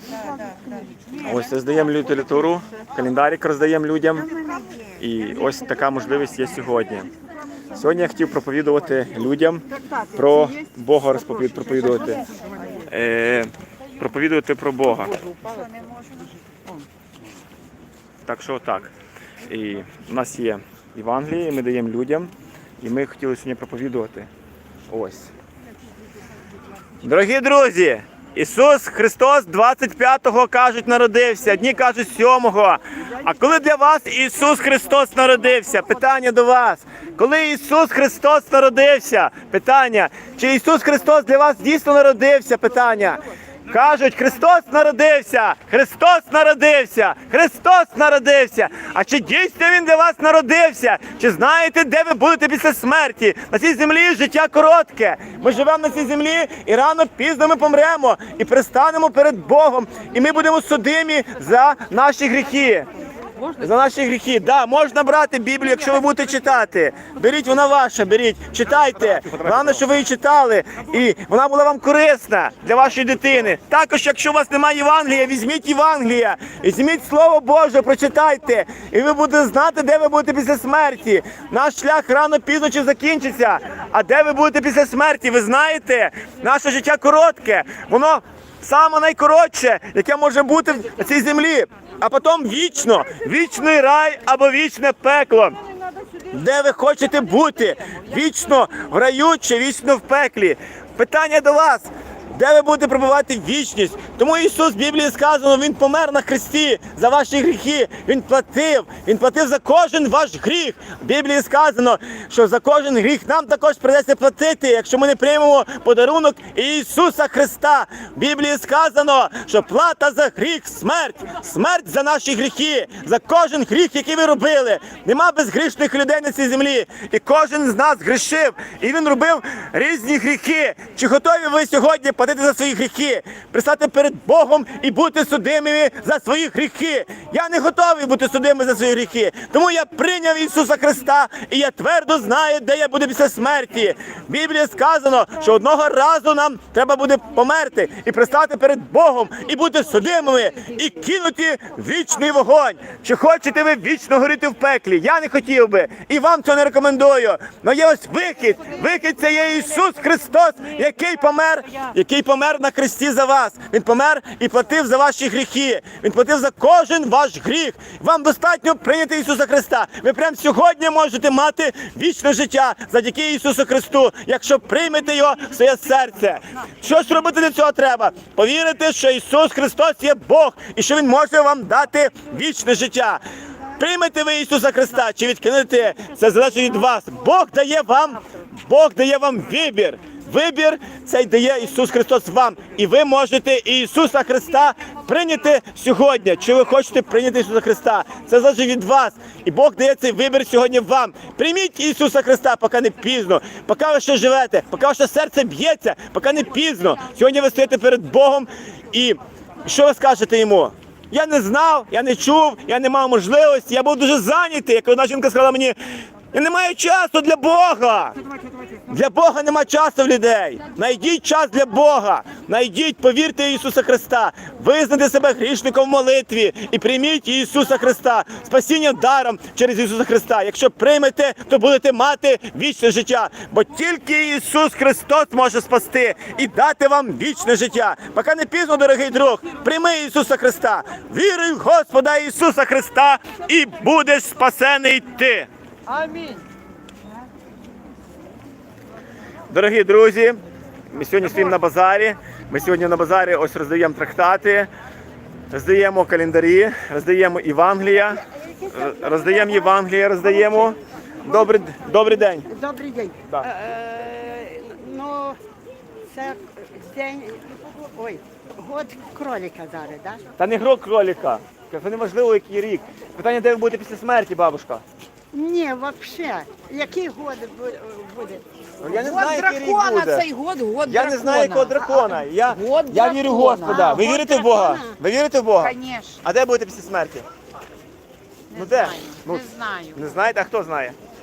Ось роздаємо літературу, календарик роздаємо людям. І ось така можливість є сьогодні. Сьогодні я хотів проповідувати людям про Бога розповід- проповідувати. Е, проповідувати про Бога. Так що так. І у нас є Євангеліє, ми даємо людям, і ми хотіли сьогодні проповідувати. Ось. Дорогі друзі! Ісус Христос 25-го кажуть народився, одні кажуть 7-го. А коли для вас Ісус Христос народився? Питання до вас. Коли Ісус Христос народився? Питання. Чи Ісус Христос для вас дійсно народився? Питання. Кажуть, Христос народився! Христос народився! Христос народився! А чи дійсно Він для вас народився? Чи знаєте, де ви будете після смерті? На цій землі життя коротке. Ми живемо на цій землі і рано пізно ми помремо і пристанемо перед Богом. І ми будемо судимі за наші гріхи. За наші гріхи. Да, можна брати Біблію, якщо ви будете читати. Беріть, вона ваша, беріть, читайте. Головне, що ви її читали, і вона була вам корисна для вашої дитини. Також, якщо у вас немає Євангелія, візьміть Євангелія, візьміть Слово Боже, прочитайте, і ви будете знати, де ви будете після смерті. Наш шлях рано пізно чи закінчиться. А де ви будете після смерті? Ви знаєте, наше життя коротке, воно саме найкоротше, яке може бути на цій землі. А потім вічно, вічний рай або вічне пекло. Де ви хочете бути? Вічно в раю чи вічно в пеклі? Питання до вас. Де ви будете пробувати вічність? Тому Ісус в Біблії сказано, Він помер на хресті за ваші гріхи. Він платив. Він платив за кожен ваш гріх. В Біблії сказано, що за кожен гріх нам також придеться платити, якщо ми не приймемо подарунок Ісуса Христа. В Біблії сказано, що плата за гріх смерть, смерть за наші гріхи, за кожен гріх, який ви робили. Нема безгрішних людей на цій землі. І кожен з нас грішив. І він робив різні гріхи. Чи готові ви сьогодні платити за свої гріхи, пристати перед Богом і бути судимими за свої гріхи? Я не готовий бути судимим за свої гріхи. Тому я прийняв Ісуса Христа, і я твердо знаю, де я буду після смерті. В Біблії сказано, що одного разу нам треба буде померти і пристати перед Богом, і бути судимими, і кинути вічний вогонь. Чи хочете ви вічно горіти в пеклі? Я не хотів би, і вам цього не рекомендую. Но є ось вихід. Вихід це є Ісус Христос, який помер, який помер на хресті за вас. Він помер і платив за ваші гріхи. Він платив за кожен ваш гріх. Вам достатньо прийняти Ісуса Христа. Ви прямо сьогодні можете мати вічне життя завдяки Ісусу Христу, якщо приймете його в своє серце. Що ж робити для цього треба? Повірити, що Ісус Христос є Бог і що Він може вам дати вічне життя. Приймете ви Ісуса Христа чи відкинете, це залежить від вас. Бог дає вам, Бог дає вам вибір. Вибір цей дає Ісус Христос вам. І ви можете Ісуса Христа прийняти сьогодні. Чи ви хочете прийняти Ісуса Христа? Це залежить від вас. І Бог дає цей вибір сьогодні вам. Прийміть Ісуса Христа, поки не пізно, поки ви ще живете, поки ваше серце б'ється, поки не пізно. Сьогодні ви стоїте перед Богом і що ви скажете йому? Я не знав, я не чув, я не мав можливості, я був дуже зайнятий. Як одна жінка сказала мені, я не маю часу для Бога. Для Бога нема часу в людей. Найдіть час для Бога. Найдіть, повірте Ісуса Христа, визнайте себе грішником в молитві і прийміть Ісуса Христа, спасіння даром через Ісуса Христа. Якщо приймете, то будете мати вічне життя. Бо тільки Ісус Христос може спасти і дати вам вічне життя. Поки не пізно, дорогий друг, прийми Ісуса Христа, віруй в Господа Ісуса Христа і будеш спасений ти. Амінь. Дорогі друзі, ми сьогодні стоїмо на базарі. Ми сьогодні на базарі ось роздаємо трактати, роздаємо календарі, роздаємо Євангелія, роздаємо Євангелія, роздаємо. Добрий, добрий день. Добрий день. Так. Е, ну, це день, ой, год кролика зараз, так? Та не грок кроліка. Це неважливо, який рік. Питання, де ви будете після смерті, бабушка? Ні, взагалі. Який год буде? Ну, Я не знаю, який рік дракона буде. цей год, год Я не знаю, якого дракона. Я, Год я вірю в дракона. Господа. Ви вірите в Бога? дракона. Ви вірите в Бога? Конечно. А де будете після смерті? Ну де? знаю, Ну, не знаю. Не знаєте, а хто знає?